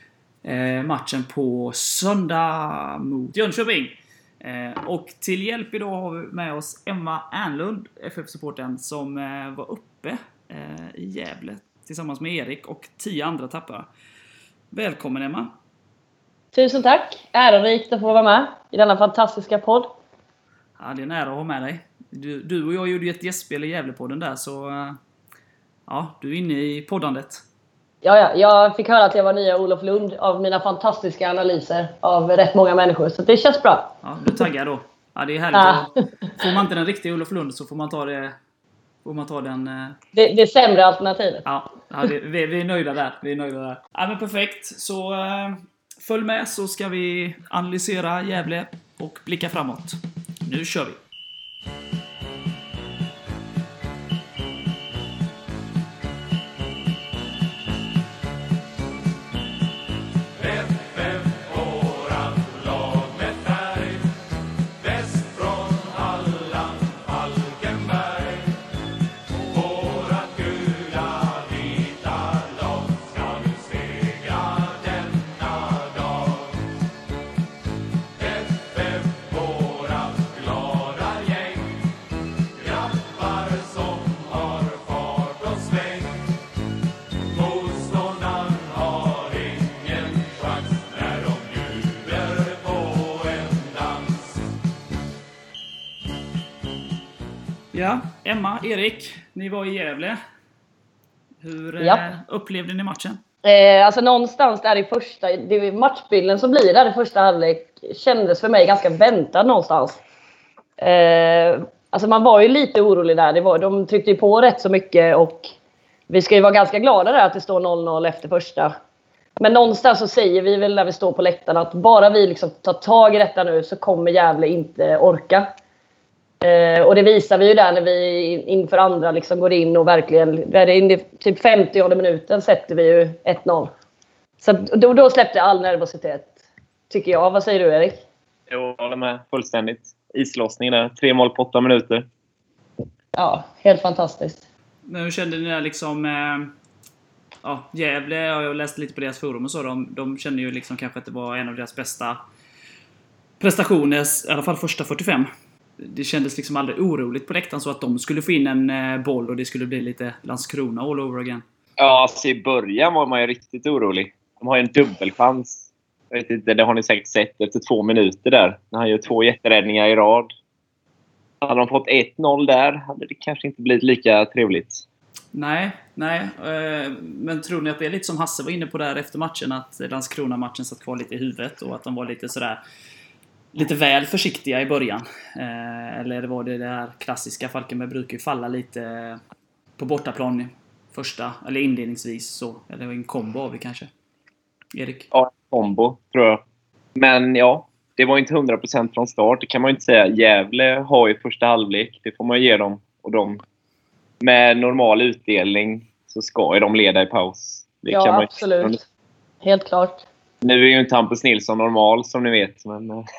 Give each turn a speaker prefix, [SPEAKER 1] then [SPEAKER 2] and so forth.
[SPEAKER 1] eh, matchen på söndag mot Jönköping. Eh, och till hjälp idag har vi med oss Emma Ernlund, FF-supporten, som eh, var uppe eh, i Gävle tillsammans med Erik och tio andra tappare. Välkommen Emma!
[SPEAKER 2] Tusen tack! Ärorikt att få vara med i denna fantastiska podd.
[SPEAKER 1] Ja, det är en ära att ha med dig. Du, du och jag gjorde ju ett gästspel i Gävlepodden där, så... eh, Ja, du är inne i poddandet.
[SPEAKER 2] Ja, ja, jag fick höra att jag var nya Olof Lund av mina fantastiska analyser av rätt många människor, så det känns bra.
[SPEAKER 1] Ja, du taggar då. Ja, det är härligt.
[SPEAKER 2] Ja.
[SPEAKER 1] Får man inte den riktiga Olof Lund så får man ta det... Får man ta den... eh,
[SPEAKER 2] Det, det sämre alternativet.
[SPEAKER 1] Ja, ja det, vi, vi är nöjda där. Vi är nöjda där. Ja, men perfekt. Så eh, följ med så ska vi analysera Gävle och blicka framåt. Nu kör vi! Ja, Emma, Erik, ni var i Gävle. Hur eh,
[SPEAKER 2] Ja.
[SPEAKER 1] upplevde ni matchen?
[SPEAKER 2] Eh, alltså någonstans där i första, det är matchbilden som blir där i första halvlek kändes för mig ganska väntad någonstans. Eh, alltså man var ju lite orolig där. Det var, de tryckte ju på rätt så mycket och vi ska ju vara ganska glada där att det står 0-0 efter första. Men någonstans så säger vi väl när vi står på läktaren att bara vi liksom tar tag i detta nu så kommer Gävle inte orka. Eh, och det visar vi ju där när vi inför andra liksom går in och verkligen, där in i typ 50 minuten sätter vi ju 1-0. Så då, då släppte all nervositet. Tycker jag. Vad säger du Erik?
[SPEAKER 3] Jag håller med fullständigt. Islossning där. Tre mål på åtta minuter.
[SPEAKER 2] Ja, helt fantastiskt.
[SPEAKER 1] Men hur kände ni där liksom... Eh, ja, Gävle, ja, jag läste lite på deras forum och så. De, de kände ju liksom kanske att det var en av deras bästa prestationer, i alla fall första 45. Det kändes liksom aldrig oroligt på läktaren så att de skulle få in en eh, boll och det skulle bli lite Landskrona all over again.
[SPEAKER 3] Ja, alltså i början var man ju riktigt orolig. De har ju en dubbelchans. Jag vet inte, det har ni säkert sett efter två minuter där. När han gör två jätteräddningar i rad. Hade de fått 1-0 där hade det kanske inte blivit lika trevligt.
[SPEAKER 1] Nej, nej. eh, Men tror ni att det är lite som Hasse var inne på där efter matchen, att Landskrona-matchen satt kvar lite i huvudet och att de var lite sådär lite väl försiktiga i början? Eh, Eller var det det här klassiska, Falkenberg brukar ju falla lite på bortaplan första, eller inledningsvis så. Eller en kombo av det kanske. Erik?
[SPEAKER 3] Ja, kombo, tror jag. Men ja, det var inte 100% från start. Det kan man ju inte säga. Gävle har ju första halvlek. Det får man ge dem. Och de, med normal utdelning så ska ju de leda i paus. Det kan
[SPEAKER 2] Ja,
[SPEAKER 3] man ju-
[SPEAKER 2] absolut. Helt klart.
[SPEAKER 3] Nu är ju inte Hampus Nilsson normal, som ni vet. Men, eh,